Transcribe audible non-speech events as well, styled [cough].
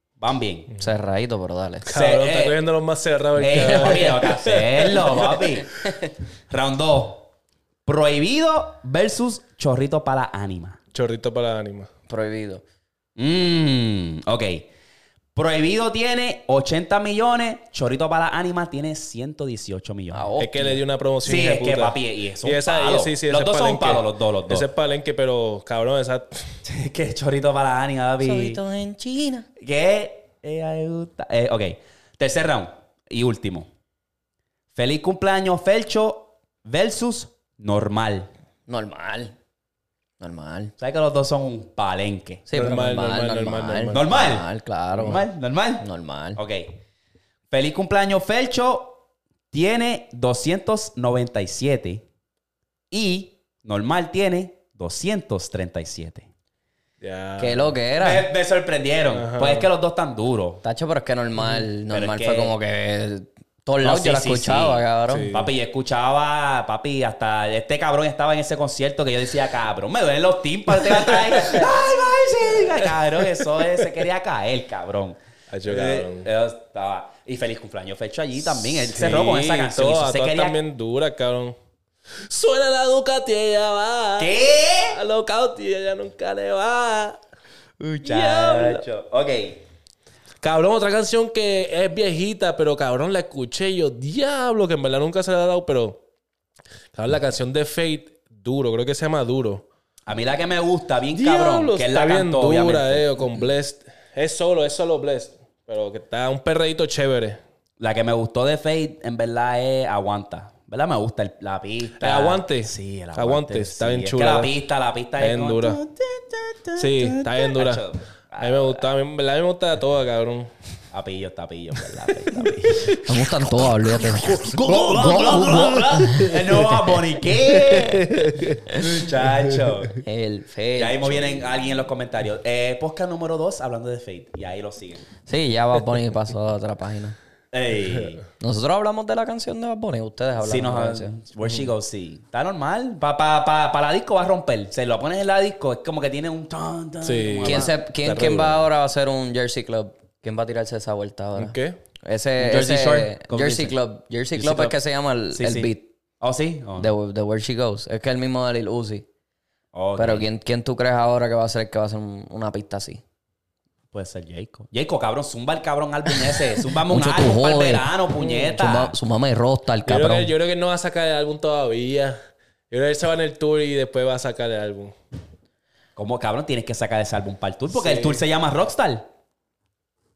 Van bien. Cerradito, pero dale. Cabrón, Se- está eh, cogiendo los más cerrados. el Eh, [laughs] cabrón. papi, tengo que hacerlo, papi. Round 2. Prohibido versus chorrito para la ánima. Chorrito para la ánima. Prohibido. Mmm, ok. Prohibido tiene 80 millones, chorrito para la ánima tiene 118 millones. Ah, oh. Es que le dio una promoción. Sí, hija es que, puta. papi, y es un esa- palo. sí, sí, Los ese dos son un palenque. palo, los dos, los dos. Ese es palenque, pero cabrón, esa. [laughs] Qué chorrito para la ánima, papi. en China. ¿Qué? Ella le gusta. Eh, ok. Tercer round y último. Feliz cumpleaños, Felcho versus normal. Normal. Normal. ¿Sabes que los dos son un palenque? Sí, pero Normal, normal, normal, normal, normal, normal. Normal, claro. ¿Normal? ¿Normal? Normal. Ok. Feliz cumpleaños, Felcho. Tiene 297 y normal tiene 237. Ya. Qué lo que era. Me, me sorprendieron. Pues es que los dos están duros. Tacho, pero es que normal. Pero Normal es fue que- como que. Todos No, lados sí, yo la sí, escuchaba, sí. cabrón. Sí. Papi, yo escuchaba, papi, hasta este cabrón estaba en ese concierto que yo decía, cabrón, me duelen los tímpanos. Te va a [laughs] traer. Ay, ay, sí, cabrón, eso es, se quería caer, cabrón. Ay, yo, cabrón. Eh, yo estaba- Y feliz cumpleaños, Fecho allí también. Él Sí, cerró con esa canción. y eso Todas, se todas quería- también duras, cabrón. Suena la Ducati, ella va. ¿Qué? A los Cauti, ella nunca le va. Muchacho. Ok. Cabrón, otra canción que es viejita, pero cabrón, la escuché y yo, diablo, que en verdad nunca se la ha dado, pero. Cabrón, la canción de Fate, duro, creo que se llama Duro. A mí la que me gusta, bien cabrón, Diablo, que él está la bien cantó, dura, obviamente. eh, con Blessed. Es solo, es solo Blessed. Pero que está un perreíto chévere. La que me gustó de Fate, en verdad, es Aguanta. ¿Verdad? Me gusta el- la pista. El aguante. Sí, el aguante. Aguante, está sí. bien Es chula. que la pista, la pista es Está bien como- dura. Sí, está bien dura. Hacho. A mí me gusta, a mí, en verdad, a mí me gusta toda, cabrón. Ah, Apillo, está pillo, en ¿verdad? Está pillo. [laughs] Me gustan todas, [laughs] olvídate. El nuevo Bad Bunny, [laughs] ¿qué? Muchacho. El Y Fel. ahí mismo vienen alguien en los comentarios. Eh, podcast número 2 hablando de Fate. Y ahí lo siguen. Sí, ya Bad Bunny pasó a otra página. Ey. Nosotros hablamos de la canción de Bad Bunny. Ustedes hablan Sí, de la nos, canción. where she goes, sí. Está normal. Para pa, pa, pa la disco va a romper. Se lo pones en la disco, es como que tiene un ton, ton, Sí. como- ¿Quién, se- quién, Está quién regular. va ahora a hacer un Jersey Club? ¿Quién va a tirarse esa vuelta ahora? ¿Un qué? Ese, Jersey ese- Shore, ¿cómo Jersey dicen? Club. Jersey Jersey Club es Club. que se llama el, Sí, el sí. beat Oh, sí. Oh, de, de Where She Goes. Es que es el mismo de Lil Uzi. ok. Pero ¿quién, ¿quién tú crees ahora que va a ser que va a ser un- una pista así? Puede ser Jayco. Jayco, cabrón, zumba el cabrón álbum [laughs] ese. Zumbame un Mucho tú álbum para el jodes. verano, puñeta. Su, mamá es rosta, el Yo creo, que, cabrón. yo creo que él no va a sacar el álbum todavía. Yo creo que él se va en el tour y después va a sacar el álbum. ¿Cómo, cabrón, tienes que sacar ese álbum para el tour? Porque el tour se llama Rockstar.